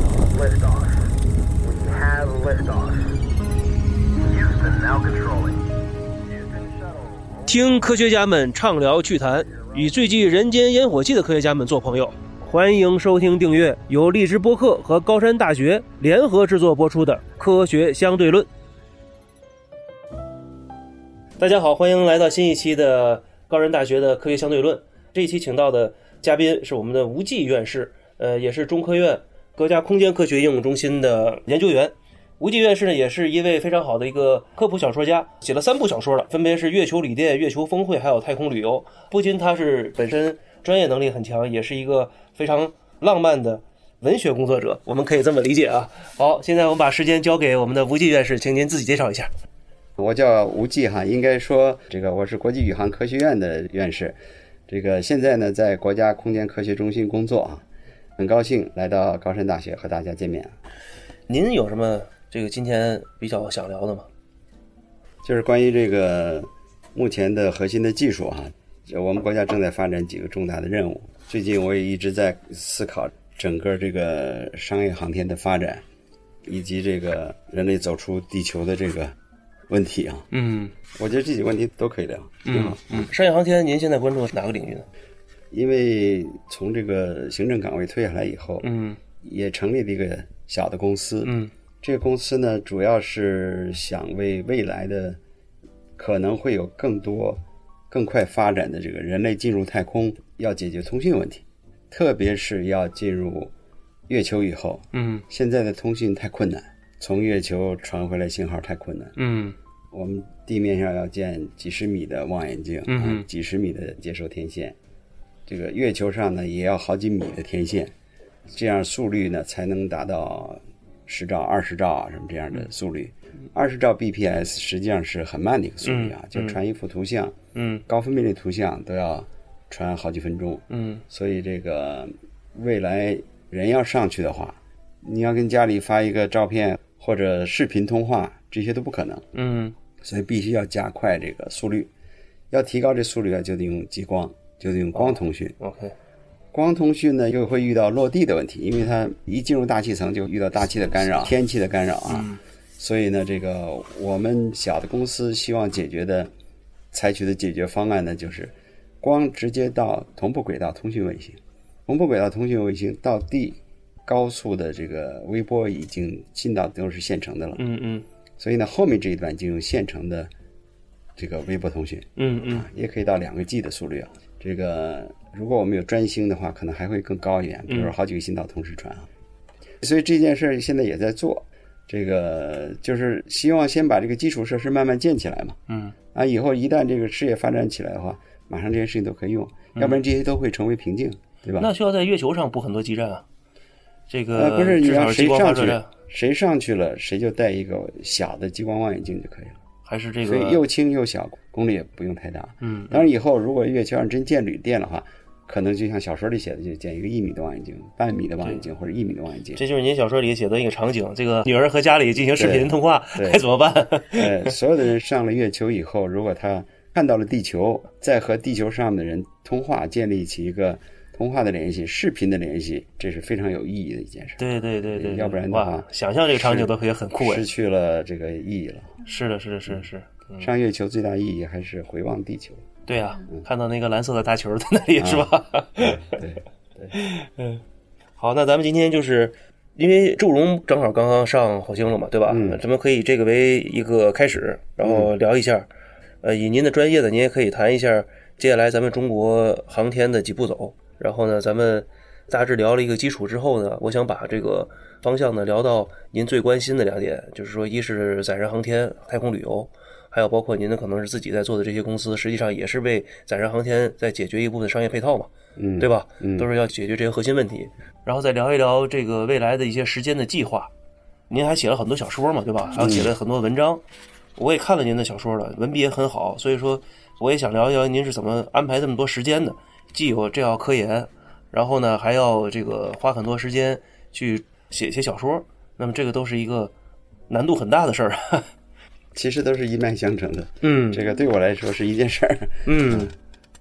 Liftoff. We have liftoff. Houston now controlling. Houston shuttle. 听科学家们畅聊趣谈，与最具人间烟火气的科学家们做朋友。欢迎收听订阅由荔枝播客和高山大学联合制作播出的《科学相对论》。大家好，欢迎来到新一期的高山大学的《科学相对论》。这一期请到的嘉宾是我们的吴季院士，呃，也是中科院国家空间科学应用中心的研究员。吴季院士呢，也是一位非常好的一个科普小说家，写了三部小说了，分别是《月球旅店》《月球峰会》还有《太空旅游》。不仅他是本身专业能力很强，也是一个非常浪漫的文学工作者，我们可以这么理解啊。好，现在我们把时间交给我们的吴季院士，请您自己介绍一下。我叫吴继哈，应该说这个我是国际宇航科学院的院士，这个现在呢在国家空间科学中心工作啊，很高兴来到高山大学和大家见面啊，您有什么这个今天比较想聊的吗？就是关于这个目前的核心的技术啊，就我们国家正在发展几个重大的任务，最近我也一直在思考整个这个商业航天的发展，以及这个人类走出地球的这个问题啊，嗯我觉得这几个问题都可以聊，挺好。嗯，商业航天，您现在关注的是哪个领域呢？因为从这个行政岗位退下来以后，嗯也成立了一个小的公司。嗯这个公司呢，主要是想为未来的可能会有更多、更快发展的这个人类进入太空，要解决通信问题，特别是要进入月球以后，嗯现在的通信太困难，从月球传回来信号太困难。嗯我们地面上要建几十米的望远镜，嗯哼啊几十米的接收天线。这个月球上呢，也要好几米的天线，这样速率呢才能达到十兆、二十兆啊什么嗯这样的速率。二十兆 bps 实际上是很慢的一个速率啊，嗯就传一幅图像，嗯高分辨率图像都要传好几分钟。嗯所以这个未来人要上去的话，你要跟家里发一个照片或者视频通话，这些都不可能。嗯所以必须要加快这个速率。要提高这速率啊，就得用激光，就得用光通讯。 ，OK，光通讯呢，又会遇到落地的问题，因为它一进入大气层就遇到大气的干扰、天气的干扰啊。所以呢，这个我们小的公司希望解决的、采取的解决方案呢，就是光直接到同步轨道通讯卫星，同步轨道通讯卫星到地高速的这个微波已经进到都是现成的了。嗯嗯所以呢，后面这一段就用现成的这个微波通讯，嗯嗯也可以到两个 G 的速率啊。这个如果我们有专星的话，可能还会更高一点，嗯比如说好几个信道同时传啊。所以这件事儿现在也在做，这个就是希望先把这个基础设施慢慢建起来嘛。嗯啊，以后一旦这个事业发展起来的话，马上这些事情都可以用，要不然这些都会成为瓶颈，对吧？嗯那需要在月球上布很多基站啊，这个呃，不是你至要少是激谁光发上射去站，，谁上去了，谁就带一个小的激光望远镜就可以了。还是这所个以又轻又小，功率也不用太大。嗯当然，以后如果月球上真建旅店的话，可能就像小说里写的，就建一个一米的望远镜、半米的望远镜或者一米的望远镜。这就是您小说里写的一个场景，这个女儿和家里进行视频对通话，对该怎么办？ 呃，所有的人上了月球以后，如果他看到了地球，再和地球上的人通话，建立起一个通话的联系、视频的联系，这是非常有意义的一件事。对对对对，要不然的哇话，想象这个场景是都也很酷哎失。去了这个意义了。是的，是的，是的，是的。嗯上月球最大意义还是回望地球。对啊，看到那个蓝色的大球在那里是吧？嗯啊嗯对， 好，那咱们今天就是因为祝融正好刚刚上火星了嘛，对吧？嗯咱们可以这个为一个开始，然后聊一下。呃，以您的专业呢，您也可以谈一下接下来咱们中国航天的几步走。然后呢，咱们大致聊了一个基础之后呢，我想把这个方向呢聊到您最关心的两点，就是说，一是载人航天、太空旅游。还有包括您的可能是自己在做的这些公司，实际上也是为载人航天在解决一部分商业配套嘛。嗯，对？吧？嗯都是要解决这些核心问题，然后再聊一聊这个未来的一些时间的计划。您还写了很多小说嘛，对吧？还有写了很多文章，我也看了您的小说了，文笔也很好，所以说我也想聊一聊您是怎么安排这么多时间的，既有这要科研，然后呢还要这个花很多时间去写一些小说，那么这个都是一个难度很大的事儿。 其实都是一脉相承的。嗯这个对我来说是一件事儿。嗯